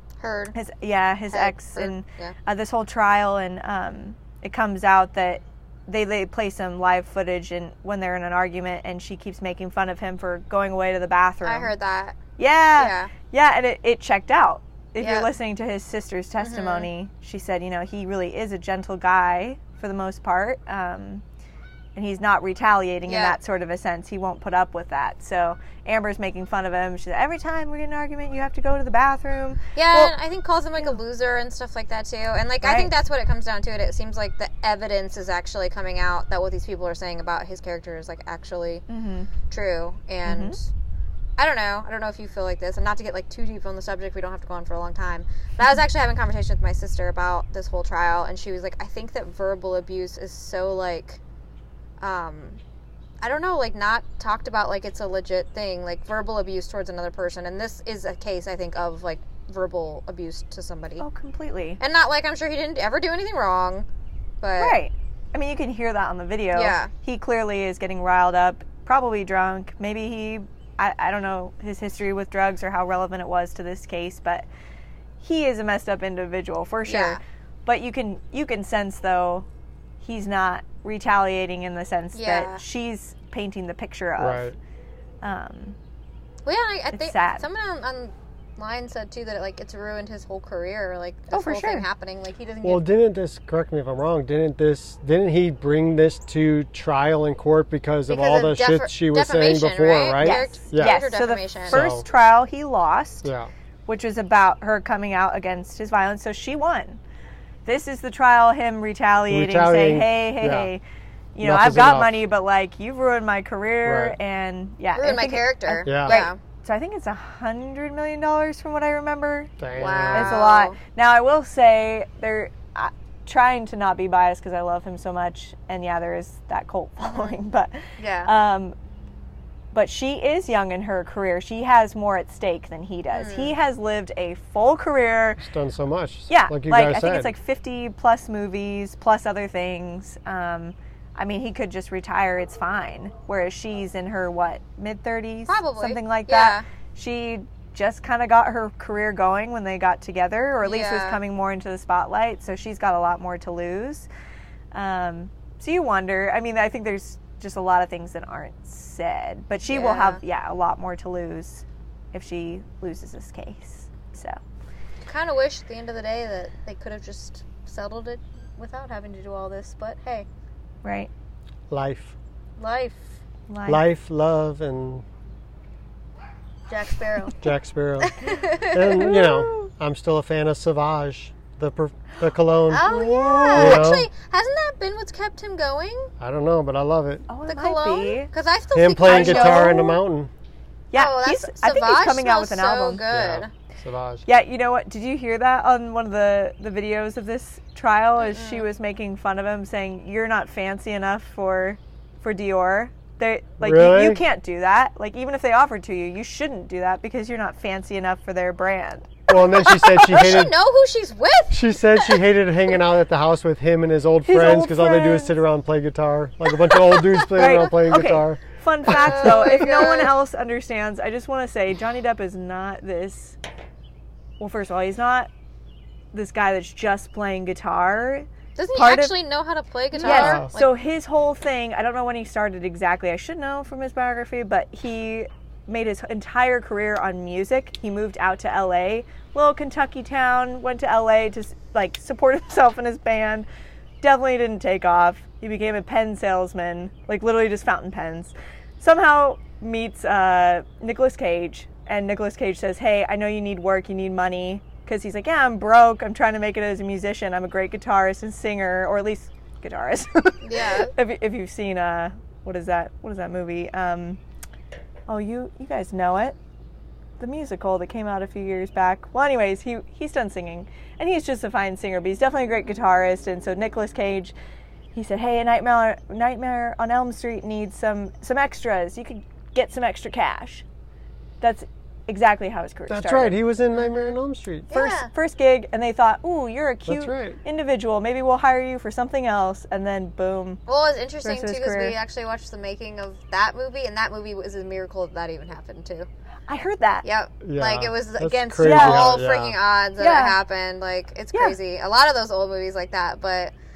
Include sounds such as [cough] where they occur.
Heard. his yeah, his ex, Heard. and yeah. uh, this whole trial, and um, it comes out that they, they play some live footage and when they're in an argument, and she keeps making fun of him for going away to the bathroom. I heard that. Yeah, yeah, Yeah. and it, it checked out. Yeah. If Mm-hmm. you're listening to his sister's testimony, she said, you know, he really is a gentle guy for the most part, um, and he's not retaliating in Yeah. that sort of a sense. He won't put up with that. So Amber's making fun of him. She said, every time we get in an argument, you have to go to the bathroom. Yeah, Well- and I think calls him like a loser and stuff like that too. And like I Right. think that's what it comes down to. It, it seems like the evidence is actually coming out that what these people are saying about his character is like actually Mm-hmm. true. And I don't know. I don't know if you feel like this. And not to get like too deep on the subject, we don't have to go on for a long time. But I was actually having a conversation with my sister about this whole trial, and she was like, "I think that verbal abuse is so like, um, I don't know, like not talked about like it's a legit thing, like verbal abuse towards another person. And this is a case I think of like verbal abuse to somebody, Oh, completely. and not like I'm sure he didn't ever do anything wrong, but Right. I mean, you can hear that on the video. Yeah. He clearly is getting riled up, probably drunk. Maybe he, I, I don't know his history with drugs or how relevant it was to this case, but he is a messed up individual for sure. Yeah. But you can you can sense though he's not retaliating in the sense Yeah. that she's painting the picture of. Right. Um, Well, yeah, I, I It's think sad. someone on, online said too that it, like it's ruined his whole career, like this Oh, for whole sure. thing happening. Like he doesn't Well, get didn't this? Correct me if I'm wrong. Didn't this? Didn't he bring this to trial in court because, of Because all of the defa- shit she was saying defamation, before, right? right? Yes. Yeah. Character yes. So the defamation. first So- trial he lost. Yeah. which was about her coming out against his violence. So she won. This is the trial, him retaliating, saying, Retaliating, hey, hey, yeah. hey, you know, Enough I've is got enough." money, but like, you've ruined my career. Right. And yeah. ruined I my think it- character. Yeah. yeah. so I think it's a $100 million from what I remember. Damn. Wow. It's a lot. Now, I will say, they're uh, trying to not be biased because I love him so much. And yeah, there is that cult [laughs] following, but. Yeah. Um, but she is young in her career. She has more at stake than he does. He has lived a full career. She's done so much. Yeah, Like you guys I think said. it's like 50 plus movies plus other things. Um, I mean, he could just retire; it's fine. Whereas she's in her what mid 30s, Probably. something like Yeah. that. She just kind of got her career going when they got together, or at least was Yeah. coming more into the spotlight. So she's got a lot more to lose. Um, so you wonder. I mean, I think there's just a lot of things that aren't said, but she will Yeah. have yeah a lot more to lose if she loses this case. So. kind of wish at the end of the day that they could have just settled it without having to do all this. But hey, Right. life, life, Life. life, love, and Jack [laughs] Sparrow. Jack Sparrow. Oh, and you [laughs] know, I'm still a fan of Sauvage, the per- the cologne. oh yeah. Yeah. Actually, hasn't that been what's kept him going? I don't know, but I love it. Oh, it The might cologne. be. Because I still Him think playing I know- guitar in the mountain. Yeah, Oh, he's, that's I think he's Savage coming out with an smells So album. Yeah. good. Sauvage. Yeah, you know what? Did you hear that on one of the, the videos of this trial? As she was making fun of him, saying, "You're not fancy enough for for Dior. They like you, you Really? can't do that. Like even if they offered to you, you shouldn't do that because you're not fancy enough for their brand." Well, and then she said [laughs] she Does she hated. know who she's with? She said she hated hanging out at the house with him and his old His friends old because all they do is friends. sit around and play guitar, like a bunch of old dudes playing Right. around playing Okay. guitar. [laughs] Fun fact though, Oh my if no one gosh. else understands, I just want to say Johnny Depp is not this. Well, first of all, he's not this guy that's just playing guitar. Doesn't he Part of- actually know how to play guitar? Yes. Wow. Like, So his whole thing, I don't know when he started exactly. I should know from his biography, but he made his entire career on music. He moved out to LA, little Kentucky town, went to LA to like support [laughs] himself and his band. Definitely didn't take off. He became a pen salesman, like literally just fountain pens. Somehow meets uh, Nicolas Cage, and Nicolas Cage says, "Hey, I know you need work. You need money." Because he's like, yeah, I'm broke. I'm trying to make it as a musician. I'm a great guitarist and singer, or at least guitarist. [laughs] yeah. if, you- if you've seen uh what is that what is that movie um oh you you guys know it the musical that came out a few years back well anyways he he's done singing and he's just a fine singer but he's definitely a great guitarist and so Nicolas Cage he said hey a nightmare nightmare on Elm Street needs some some extras you could get some extra cash that's exactly how his career That's started right. He was in Nightmare on Elm Street. first Yeah. first gig and they thought ooh you're a cute right. individual maybe we'll hire you for something else and then boom Well, it's interesting Rest of too his because we career. actually watched the making of that movie, and that movie was a miracle that, that even happened too. I heard that Yep. Yeah, like it was that's against crazy how- all yeah. freaking odds that Yeah. it happened. Like it's Yeah. crazy. A lot of those old movies like that, but